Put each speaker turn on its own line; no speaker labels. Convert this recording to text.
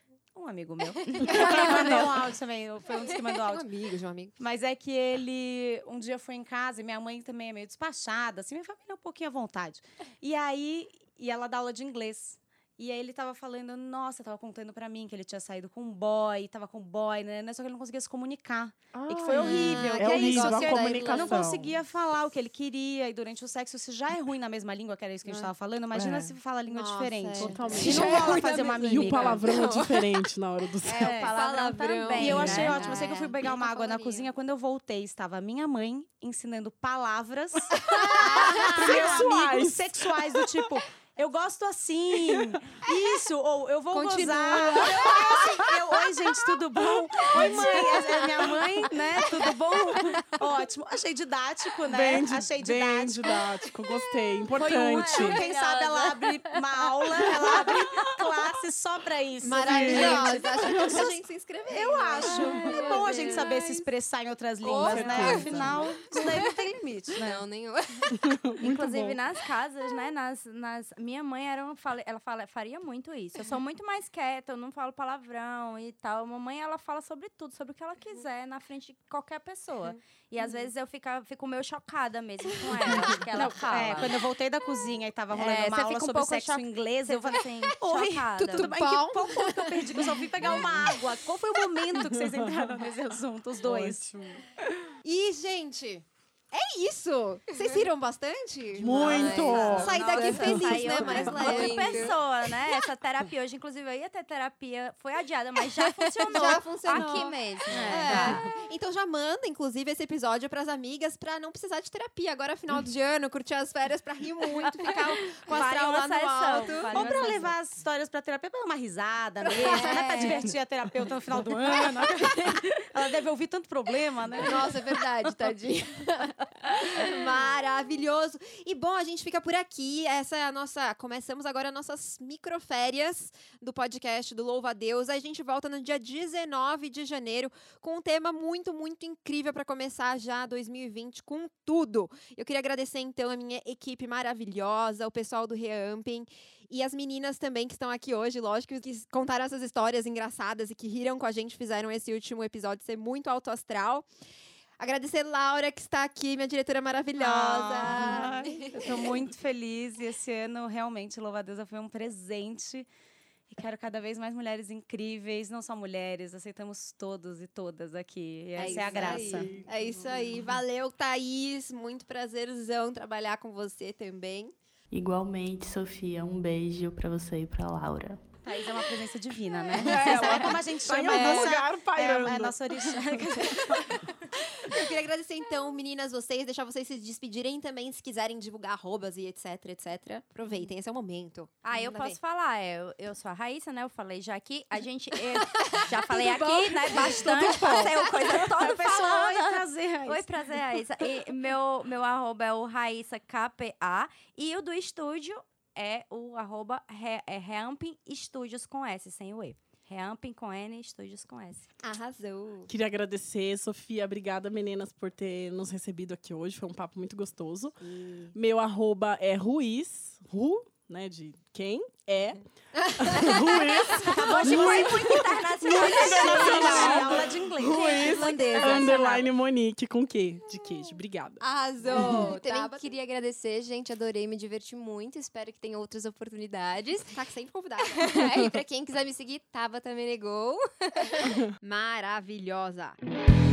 um amigo meu, ele mandou um áudio também, foi um dos que mandou
um
áudio.
amigo de um amigo.
Mas é que ele um dia foi em casa e minha mãe também é meio despachada, assim, minha família é um pouquinho à vontade. E aí, e ela dá aula de inglês. E aí ele tava falando, nossa, tava contando pra mim que ele tinha saído com um boy, tava com um boy, né? né, Só que ele não conseguia se comunicar. e que foi
Ai,
horrível.
Ah,
que
É
é
horrível
isso,
a
você
comunicação.
não conseguia falar o que ele queria. E durante o sexo, se já é ruim na mesma língua, que era isso que a gente tava falando, imagina
É.
se fala a língua
Nossa,
diferente.
é.
Totalmente.
E não rola fazer uma mímica.
E o palavrão é diferente na hora do sexo.
É, o palavrão,
Palavrão.
também.
E eu
né?
achei
É.
ótimo. Eu sei que eu fui pegar uma
Nunca
água na
falaria.
cozinha. Quando eu voltei, estava minha mãe ensinando palavras
Sexuais.
amigos sexuais do tipo. Eu gosto assim, isso, ou eu vou
Continua.
gozar. Eu, assim, eu, Oi, gente, tudo bom? Oi, mãe. Essa é minha mãe, né? Tudo bom? Ótimo. Achei didático, né?
Bem, di-
Achei
bem
didático.
didático, gostei.
Foi um é,
Importante.
útil. Quem sabe ela abre uma aula, ela abre classe só pra isso.
Maravilhosa. Acho que muita gente se inscreveu.
Eu acho. É bom a gente saber se expressar em outras línguas, né?
certeza.
Afinal, isso daí não tem limite, né?
Não, nenhum.
Inclusive nas casas, né? Nas, nas, minha mãe era uma, fale- ela fala, faria muito isso. Eu sou muito mais quieta, eu não falo palavrão e tal. Mamãe, ela fala sobre tudo, sobre o que ela quiser, na frente de qualquer pessoa. E
Uhum.
às vezes eu fica, fico meio chocada mesmo com ela, que ela
Não,
fala.
É, quando eu voltei da cozinha e tava rolando
É,
uma
você
aula
fica um
sobre
pouco
sexo
choca-
em inglês,
Você
eu falei,
fica assim,
Oi,
chocada.
tudo bem? Que pouco que eu perdi, que eu só fui pegar uma água. Qual foi o momento que vocês entraram nesse assunto, os dois?
Ótimo.
E, gente, é isso. Vocês
Uhum.
riram bastante?
Muito.
Saí daqui
Nossa,
feliz,
Saiu
né?
outra-
Mais
outra
leve.
pessoa, né? Essa terapia hoje, inclusive, eu ia ter terapia, foi adiada, mas já funcionou.
Já funcionou.
Aqui mesmo. né? Tá.
É. Então já manda, inclusive, esse episódio pras amigas pra não precisar de terapia. Agora, final de ano, curtir as férias pra rir muito, ficar com o
Vale
astral
Tá
lá
uma
no
sessão,
alto.
vale
Ou
uma
pra
sessão. É.
levar as histórias pra terapia, pra dar uma risada mesmo, né? Pra divertir a terapeuta no final do ano. Ela deve ouvir tanto problema, né?
Nossa, é verdade, tadinha. Mara, maravilhoso. E bom, a gente fica por aqui. Essa é a nossa. Começamos agora nossas microférias do podcast do Louva a Deus. A gente volta no dia 19 de janeiro com um tema muito, muito incrível para começar já 2020 com tudo. Eu queria agradecer então a minha equipe maravilhosa, o pessoal do Reamping e as meninas também que estão aqui hoje, lógico, que contaram essas histórias engraçadas e que riram com a gente, fizeram esse último episódio ser muito alto astral. Agradecer Laura, que está aqui, minha diretora maravilhosa.
Ah, Ai, eu tô muito feliz e esse ano realmente, louva a Deus, foi um presente. E quero cada vez mais mulheres incríveis, não só mulheres, aceitamos todos e todas aqui. E essa é, a
isso
graça.
aí, É isso aí. Valeu, Thaís. Muito prazerzão trabalhar com você também.
Igualmente, Sofia, um beijo pra você e pra Laura.
Thaís é uma presença divina, né?
É,
Sabe
ela
como a gente
tá em
chama
algum
essa?
lugar pairando.
É, é nossa orixá.
Eu queria agradecer, então, meninas, vocês, deixar vocês se despedirem também, se quiserem divulgar arrobas e etc, etc. Aproveitem, esse é o momento.
Ah, eu
Manda ver.
posso falar. é, Eu, eu sou a Raíssa, né? Eu falei já aqui. A gente. eu já falei aqui, né? Bastante. Passei o coisa toda
O pessoal vai
falando.
trazer Raíssa.
Oi, prazer, Raíssa. E meu, meu arroba é o Raíssa KPA. E o do estúdio é o arroba re, é Reamping Studios com S, sem o E. Reamping com N, Estúdios com S.
Arrasou.
Queria agradecer, Sofia. Obrigada, meninas, por ter nos recebido aqui hoje. Foi um papo muito gostoso. Meu arroba é Ruiz. Ru, né? De quem? É. Ruiz.
Tá
Acabou de
Muito-
muito internacional.
internacional.
Aula de inglês.
Underline Monique com Q? De queijo. Obrigada.
Ah,
Arrasou.
Também
Tá,
Tabata.
queria agradecer, gente. Adorei, me diverti muito. Espero que tenha outras oportunidades.
Tá sempre convidada.
É, e pra quem quiser me seguir, Tabata Menegol.
Maravilhosa.